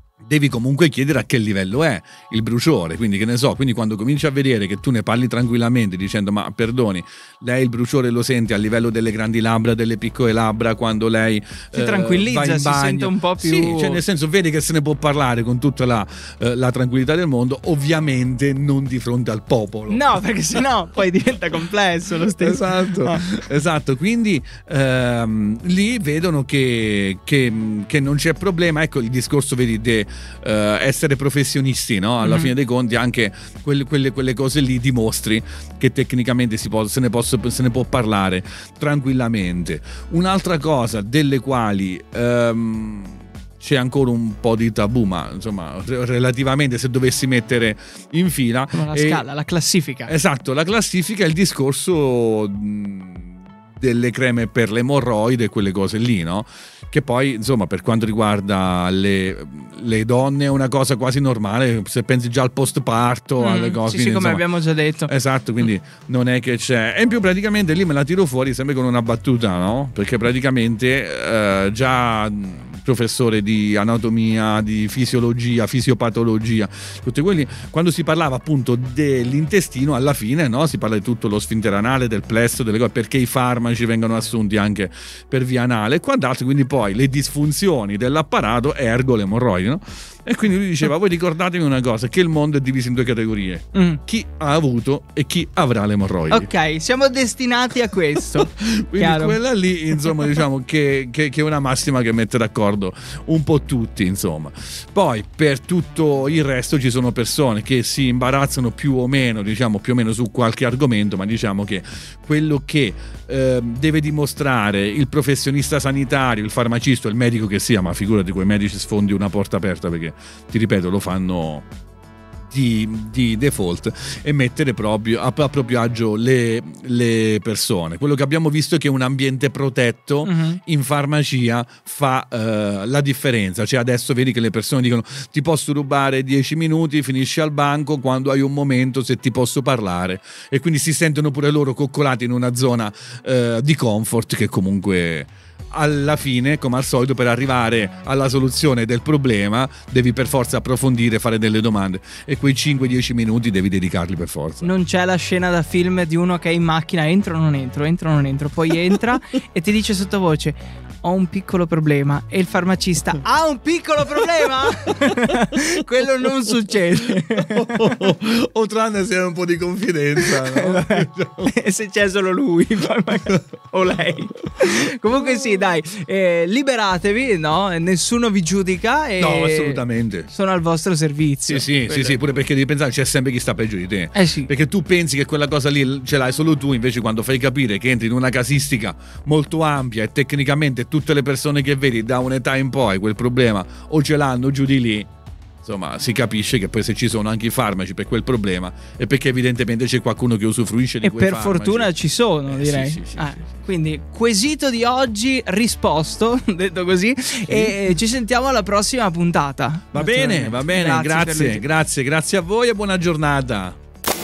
Devi comunque chiedere a che livello è il bruciore, quindi che ne so, quindi quando cominci a vedere che tu ne parli tranquillamente dicendo ma perdoni, lei il bruciore lo sente a livello delle grandi labbra, delle piccole labbra, quando lei si eh, tranquillizza, si sente un po' più... Sì, cioè nel senso vede che se ne può parlare con tutta la, eh, la tranquillità del mondo, ovviamente non di fronte al popolo. No, perché sennò poi diventa complesso lo stesso. Esatto, ah. esatto. quindi ehm, lì vedono che, che, che, non c'è problema, ecco il discorso, vedi, de, eh, essere professionisti, no? alla mm-hmm. fine dei conti anche quelle, quelle, quelle, cose lì dimostri che tecnicamente può, se, ne posso, se, ne può parlare tranquillamente. Un'altra cosa delle quali... Um, c'è ancora un po' di tabù, ma insomma, relativamente se dovessi mettere in fila. La e, scala, la classifica. Esatto, la classifica è il discorso delle creme per le emorroide e quelle cose lì, no? Che poi, insomma, per quanto riguarda le, le donne è una cosa quasi normale, se pensi già al post parto, mm, alle cose. Sì, quindi, sì, come abbiamo già detto. Esatto, quindi mm. non è che c'è. E in più praticamente lì me la tiro fuori sempre con una battuta, no? Perché praticamente eh, già professore di anatomia, di fisiologia, fisiopatologia, tutti quelli, quando si parlava appunto dell'intestino, alla fine no? si parla di tutto lo sfintere anale, del plesso, delle cose, perché i farmaci vengono assunti anche per via anale e quant'altro, quindi poi le disfunzioni dell'apparato ergo le emorroidi, no? E quindi lui diceva: Voi ricordatevi una cosa: che il mondo è diviso in due categorie: mm. chi ha avuto e chi avrà le emorroidi. Ok, siamo destinati a questo. quindi Chiaro. quella lì, insomma, diciamo che, che, che, è una massima che mette d'accordo un po' tutti, insomma. Poi per tutto il resto ci sono persone che si imbarazzano più o meno, diciamo, più o meno su qualche argomento, ma diciamo che quello che eh, deve dimostrare il professionista sanitario, il farmacista, il medico che sia, ma figurati quei medici sfondi una porta aperta perché ti ripeto, lo fanno di, di, default e mettere proprio a, a proprio agio le, le, persone. Quello che abbiamo visto è che un ambiente protetto uh-huh. in farmacia fa uh, la differenza. Cioè adesso vedi che le persone dicono ti posso rubare 10 minuti, finisci al banco quando hai un momento se ti posso parlare e quindi si sentono pure loro coccolati in una zona uh, di comfort che comunque alla fine, come al solito, per arrivare alla soluzione del problema, devi per forza approfondire, fare delle domande. E quei 5-10 minuti devi dedicarli per forza. Non c'è la scena da film di uno che è in macchina, entro o non entro, entro o non entro, poi entra e ti dice sottovoce ho un piccolo problema e il farmacista ha un piccolo problema? Quello non succede. o tranne se hai un po' di confidenza, no? e se c'è solo lui o lei. Comunque sì, dai, eh, liberatevi, no? Nessuno vi giudica e No, assolutamente. Sono al vostro servizio. Sì, sì, sì, sì, pure perché devi pensare c'è sempre chi sta peggio di te. Eh sì. Perché tu pensi che quella cosa lì ce l'hai solo tu, invece quando fai capire che entri in una casistica molto ampia e tecnicamente tutte le persone che vedi da un'età in poi quel problema o ce l'hanno giù di lì, insomma si capisce che poi se ci sono anche i farmaci per quel problema è perché evidentemente c'è qualcuno che usufruisce di e quei per farmaci. fortuna ci sono direi. sì, sì, sì, ah, quindi quesito di oggi risposto detto così e ci sentiamo alla prossima puntata. Va bene va bene grazie grazie, grazie, grazie a voi e buona giornata